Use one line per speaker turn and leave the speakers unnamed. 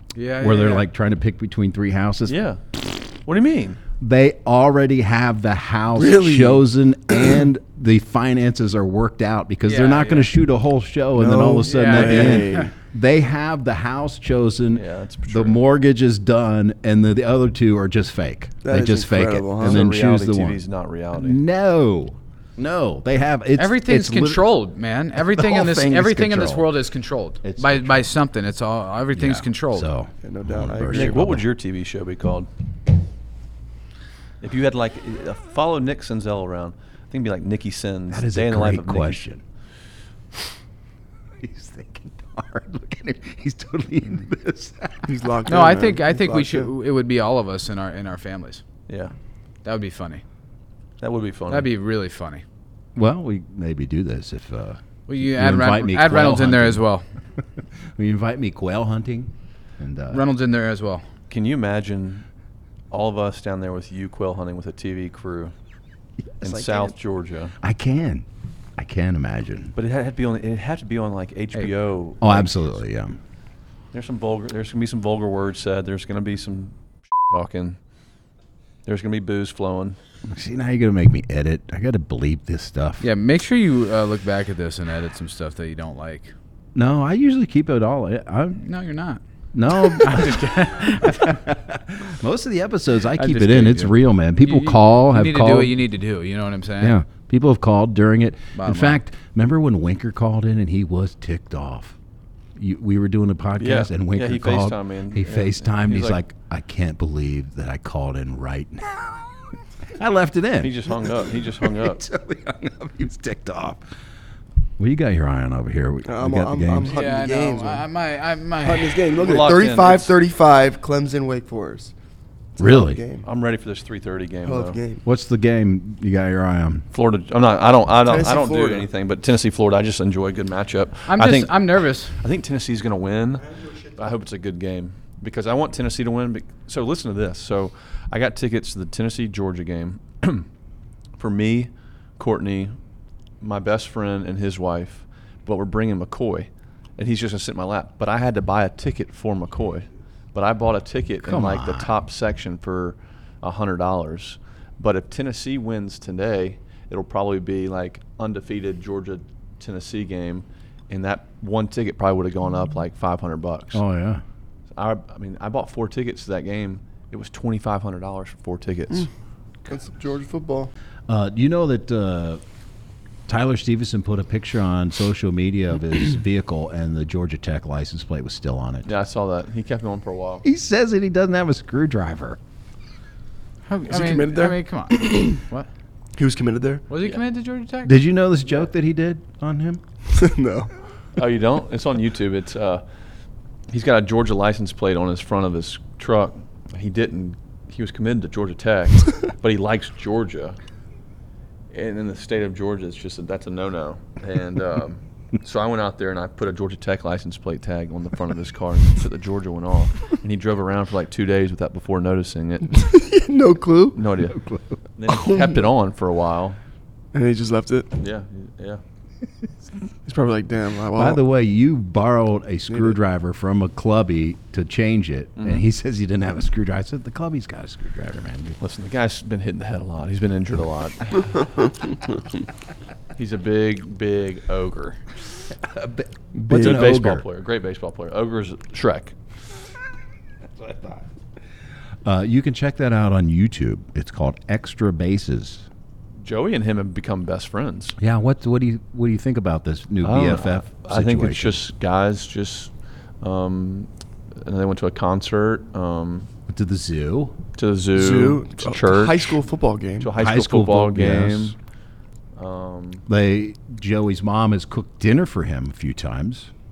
Yeah,
where
yeah,
they're
yeah.
like trying to pick between three houses.
Yeah. What do you mean?
they already have the house
Really?
chosen and the finances are worked out because they're
Yeah,
not going
yeah.
to shoot a whole show and then all of
No
a sudden at the
way.
end they have the house chosen
Yeah, that's
the
true.
mortgage is done and the, the other two are just fake
That
they
is
just fake it
incredible, huh?
and then
So
choose
reality
the
TV
one
is not reality.
no no they have it's,
Everything's
it's lit-
controlled, man. Everything
whole
in this
thing is
everything in this
controlled.
world is controlled
It's
by by something. It's all everything's
Yeah,
controlled.
so
Yeah, no doubt. I
burst
agree.
Nick, what would your TV show be called? If you had like uh, follow Nick Senzel around, I think it'd be like Nicky Sins.
that is
Day
a
in the life of
great
Nicky.
question he's thinking hard look at him he's totally in this
He's locked
No,
in,
I
man.
think I
He's
think we
locked
should.
in.
It would be all of us in our in our families.
Yeah,
That would be funny.
that would be fun.
That'd be really funny.
well we maybe do this if uh
Well, you,
You
add,
invite
Ren-
me
add
quail
Reynolds in there
hunting.
as well.
Will you invite me quail hunting? And uh,
Reynolds in there as well.
Can you imagine all of us down there with you quail hunting with a TV crew in
I
South Georgia?
I can, I can imagine.
But it had to be on. It had to be on like HBO.
Oh, absolutely, yeah.
There's some vulgar. There's gonna be some vulgar words said. There's gonna be some talking. There's gonna be booze flowing.
See, now you're gonna make me edit. I gotta bleep this stuff.
Yeah, make sure you uh, look back at this and edit some stuff that you don't like.
No, I usually keep it all. I- I'm
No, you're not.
no. Most of the episodes I keep
just
it in.
kidding,
It's
dude.
real, man. People
You- you-
call,
You
have
need
called.
to do what you need to do. You know what I'm saying?
yeah, people have called during it. in
Bottom line.
fact, remember when Winker called in and he was ticked off. You, we were doing a podcast
Yeah.
and Winker
Yeah, he
called.
FaceTimed me and-
he
yeah.
FaceTimed.
He's
He's,
like-
like, I can't believe that I called in right now. I left it in.
He just hung up. He just hung up.
totally hung up. He was ticked off. Well, you got your eye on over here. We, we
I'm-
got
I'm-
the
I'm
games.
hot- Hunting
Yeah,
the
I
games,
know.
man.
I, I might. I might.
Hot in this game. Look at it.
Locked in.
35 35, Clemson, Wake Forest.
really?
Game.
I'm ready for this 3:30 game.
Hell
though.
of a game.
What's the game you got your eye on?
Florida. I'm not. I don't. I don't. I
Tennessee,
don't
Florida.
do anything. But Tennessee, Florida. I just enjoy a good matchup.
I'm
I
just.
think.
I'm nervous.
I think Tennessee's going to win. but I hope it's a good game because I want Tennessee to win. bec- So listen to this. So I got tickets to the Tennessee Georgia game for me, Courtney, my best friend, and his wife. But we're bringing McCoy, and he's just going to sit in my lap. But I had to buy a ticket for McCoy. But I bought a ticket in
Come
like the
on.
top section for hundred dollars. But if Tennessee wins today, it'll probably be like undefeated Georgia Tennessee game, and that one ticket probably would have gone up like five hundred bucks.
Oh yeah.
I, I mean, I bought four tickets to that game. It was twenty five hundred
Mm.
dollars for four tickets.
That's Georgia football.
Uh, do you know that uh, Tyler Stevenson put a picture on social media of his vehicle, and the Georgia Tech license plate was still on it.
Yeah, I saw that. He kept going for a while.
He says that he doesn't have a screwdriver.
How,
Is he committed there?
I mean, come on. what?
He was committed there.
Was he committed to Georgia Tech?
Did you know this joke that he did on him?
no.
Oh, you don't? It's on YouTube. It's uh, he's got a Georgia license plate on his front of his truck. He didn't. He was committed to Georgia Tech, but he likes Georgia. And in the state of Georgia, it's just a, that's a no-no. And um, so I went out there and I put a Georgia Tech license plate tag on the front of his car and put the Georgia one off. And he drove around for like two days without before noticing it.
no clue. Oh,
No idea. Then he kept it on for a while.
And he just left it.
Yeah, yeah.
He's probably like, damn. Well,
Oh.
By the way, you borrowed a screwdriver from a clubby to change it,
Mm-hmm.
and he says he didn't have a screwdriver. I said the clubby's got a screwdriver, man.
Listen, the guy's been hitting the head a lot. He's been injured a lot. He's a big, big ogre.
What's
Good
an
baseball
ogre?
player. Great baseball player. Ogre's Shrek.
Uh, you can check that out on YouTube. It's called Extra Bases.
Joey and him have become best friends.
Yeah, what what do you what do you think about this new
I don't know.
BFF? Situation?
Oh, I think it's just guys just. Um, and they went to a concert, um,
to the zoo.
to the zoo,
Zoo.
to
Oh,
church,
High school football game.
to a high school,
High school
football
fo-
game.
yes.
Um,
They Joey's mom has cooked dinner for him a few times.